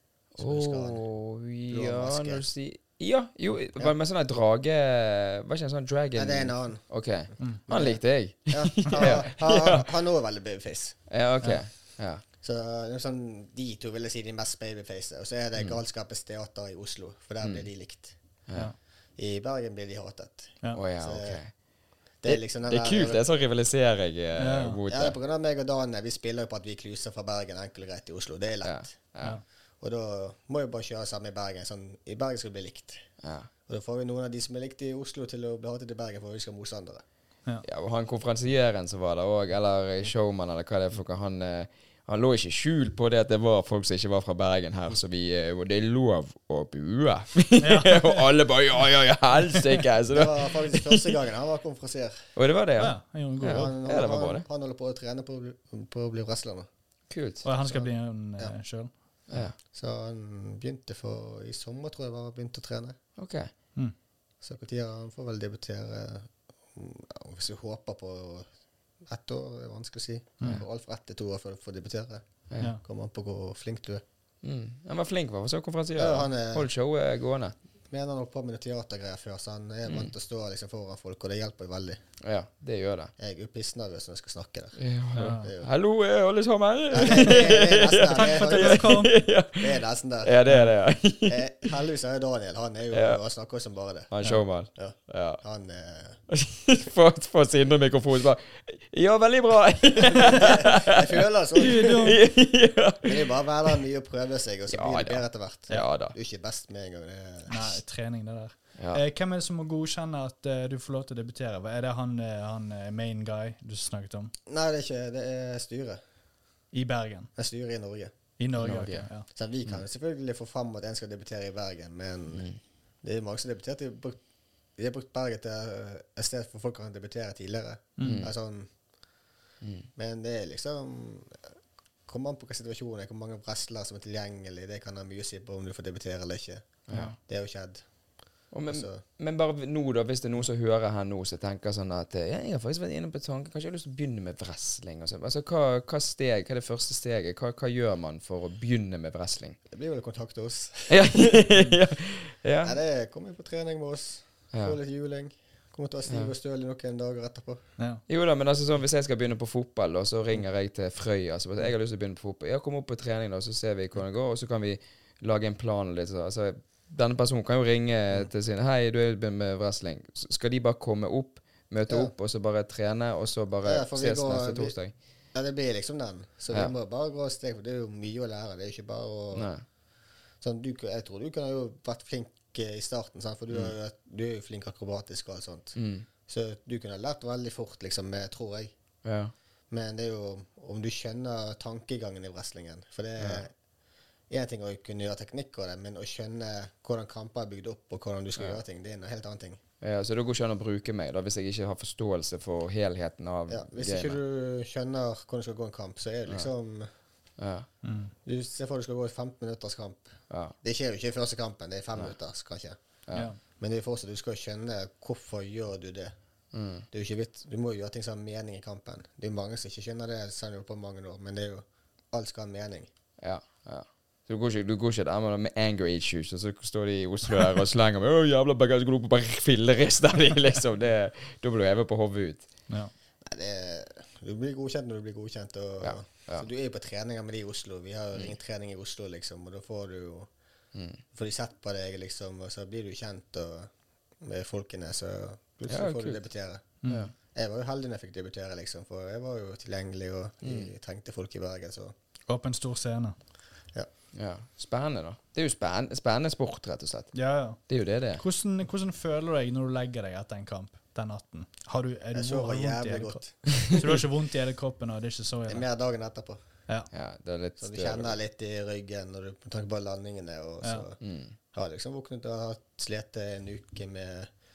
Så Åh, husker han. Blå ja, maske. når du sier Ja, jo, var det med sånn der drage Var ikke en sånn dragon Nei, det er en annen. Ok. Mm. Han likte jeg. Ja, han- han- han òg er veldig babyface. Ja, ok. Ja. Så det er sånn, De to vil jeg si de mest babyface. Og så er det Mm. Galskapens teater i Oslo, for der blir de likt. Ja. I Bergen blir de hatet. Ja. Å ja, Så- ok. Det er liksom den Det er der- kult, det er sånn rivalisering eh, Ja. mot Ja, det er det. på grunn av meg og Dan vi spiller jo på at vi kluser fra Bergen enkelt og greit til Oslo. Det er lett. Ja. Og da må vi bare kjøre samme i Bergen. Sånn, I Bergen skal det bli likt. Ja. Og da får vi noen av de som er likt i Oslo, til å bli hatet i Bergen for vi skal mose andre. ja, og han konferansieren som var der òg, eller showman, eller hva det er for noe, han, eh, Han lå ikke skjul på det at det var folk som ikke var fra Bergen her, så vi, eh, og det er lov å bue. og alle bare ja, ja, ja, helsike! Så Det da- var faktisk første gangen han var konferansier. Og det var det, ja. Ja, han gjorde en god Ja. jobb. Han, det var bra, han, det. han holder på å trene på, å bli- på å bli wrestler nå. Kult. Og han skal bli en uh, sjøl. Ja. Så han begynte for i sommer, tror jeg, var han begynte å trene. Ok. Så hvor tid han får vel debutere mm, ja, Hvis vi håper på ett år, det er vanskelig å si. For Alt fra ett til to år før du får debutere. Mm. Ja. Kommer an på hvor flink du er. Mm. Han var flink, hva, for så konferansier. Ja, han er- Holdt showet gående. Men han holdt på med noe teatergreier før, så han er vant til å stå liksom, foran folk, og det hjelper jo veldig. Ja, det gjør det. Jeg er jo pissnervøs når jeg skal snakke der. Ja. Det er jo- Hallo, eh, alle sammen! Nei, det er- det er nesten der. Takk for at Det dere er- kom. Det er nesten der. Ja, det er det, ja. Eh, Heldigvis er jo Daniel Han er jo Ja. Han snakker jo som bare det. Han showman. Ja. Ja. Han eh, Få få sin indre mikrofon så bare Ja, veldig bra! Jeg føler det sånn. ja. Men det er bare å være der mye og prøve seg, og så Ja, blir det da. bedre etter hvert. Ja da. Du er ikke best med en gang. Det er Nei, trening, det der. Ja. Eh, hvem er det som må godkjenne at eh, du får lov til å debutere? Hva- Er det han, eh, han eh, main guy du snakket om? Nei, det er ikke det. er styret. I Bergen? Det er styret i Norge. I Norge, Norge, ok, ja. Så vi Mm. kan selvfølgelig få fram at en skal debutere i Bergen, men det er mange som debuterte i Berg- De har brukt Bergen til eh, et sted hvor folk kan debutere tidligere. Mm. Altså, Men det er liksom Kommer an på hva situasjonen er, hvor mange wrestlere som er tilgjengelig, det kan ha mye å si på om du får debutere eller ikke. Det har jo skjedd. Og men, Altså- men bare nå, da, hvis det er noen som hører her nå, som tenker sånn at eh, ja, Jeg har faktisk vært inne på tanken, kanskje jeg har lyst til å begynne med wrestling? Og sånn. altså, hva, hva, steg, hva er det første steget? Hva, hva gjør man for å begynne med wrestling? Det blir vel å kontakte oss. ja. ja. ja. Nei, det kommer jo på trening med oss. Ja. Få litt juling. Kommer til å være stiv og støl i noen dager etterpå. ja. Jo da, men altså sånn, hvis jeg skal begynne på fotball, og så ringer jeg til Frøya så bare, Jeg har lyst til å begynne på fotball. Ja, kom opp på trening, da, så ser vi hvordan det går, og så kan vi lage en plan. og Litt, så, altså, denne personen kan jo ringe til sine Hei, du er begynt med wrestling. Så skal de bare komme opp, møte Ja. opp, og så bare trene, og så bare Ja, for vi ses går- neste vi- torsdag? Ja, det blir liksom den. Så Ja. vi må bare gå steg for Det er jo mye å lære. Det er jo ikke bare å Nei. sånn, du, Jeg tror du kunne jo vært flink eh, i starten, sant? for du, har jo- du er jo flink akrobatisk og alt sånt. Mm. Så du kunne lært veldig fort, liksom, eh, tror jeg. Ja. Men det er jo om du skjønner tankegangen i wrestlingen. For det er én ting å kunne gjøre teknikk av det, men å skjønne hvordan kamper er bygd opp, og hvordan du skal gjøre ting, det er en helt annen ting. ja. Så det går ikke an å bruke meg, da, hvis jeg ikke har forståelse for helheten av Ja, hvis ikke du skjønner hvordan du skal gå en kamp, så er det liksom Ja. Du ser for deg du skal gå i 15 minutters kamp. Ja. Det skjer jo ikke i første kampen, det er fem minutter, kanskje. Ja. Ja. Men det er fortsatt, du skal skjønne hvorfor gjør du det. Det er jo ikke vits, Du må jo gjøre ting som har mening i kampen. Det er jo mange som ikke skjønner det, selv om de har holdt på i mange år, men det er jo alt skal ha mening. Ja, ja. Så du går ikke, du går ikke der med, med anger issues, og så står de i Oslo der og slenger med 'Å, jævla bagage, gå opp og bare fillerister de', liksom. Det, da blir du hevet på hodet ut. Nei, det er, du blir godkjent når du blir godkjent. Og, Ja, ja. Mm. Så du er jo på treninger med de i Oslo. Vi har jo ingen trening i Oslo, liksom, og da får du jo Får de sett på deg, liksom, og så blir du kjent og med folkene, så plutselig får Ja, kult. Mm. du debutere. Jeg var jo heldig når jeg fikk debutere, liksom, for jeg var jo tilgjengelig, og Mm. jeg trengte folk i Bergen, så Åpen stor scene. ja. Ja. Spennende, da. Det er jo spennende, spennende sport, rett og slett. Ja, ja. Det er jo det det er. Hvordan, hvordan føler du deg når du legger deg etter en kamp den natten? Har du, er du Jeg sover har du vondt i jævlig hele godt. kroppen? Så du har ikke vondt i hele kroppen? Og det er ikke så Det er ille? mer dagen etterpå. Ja. Ja, det er litt Så du større. kjenner litt i ryggen når du med tanke på landingene. Og så Ja. Mm. har jeg liksom våknet og hatt slitt en uke med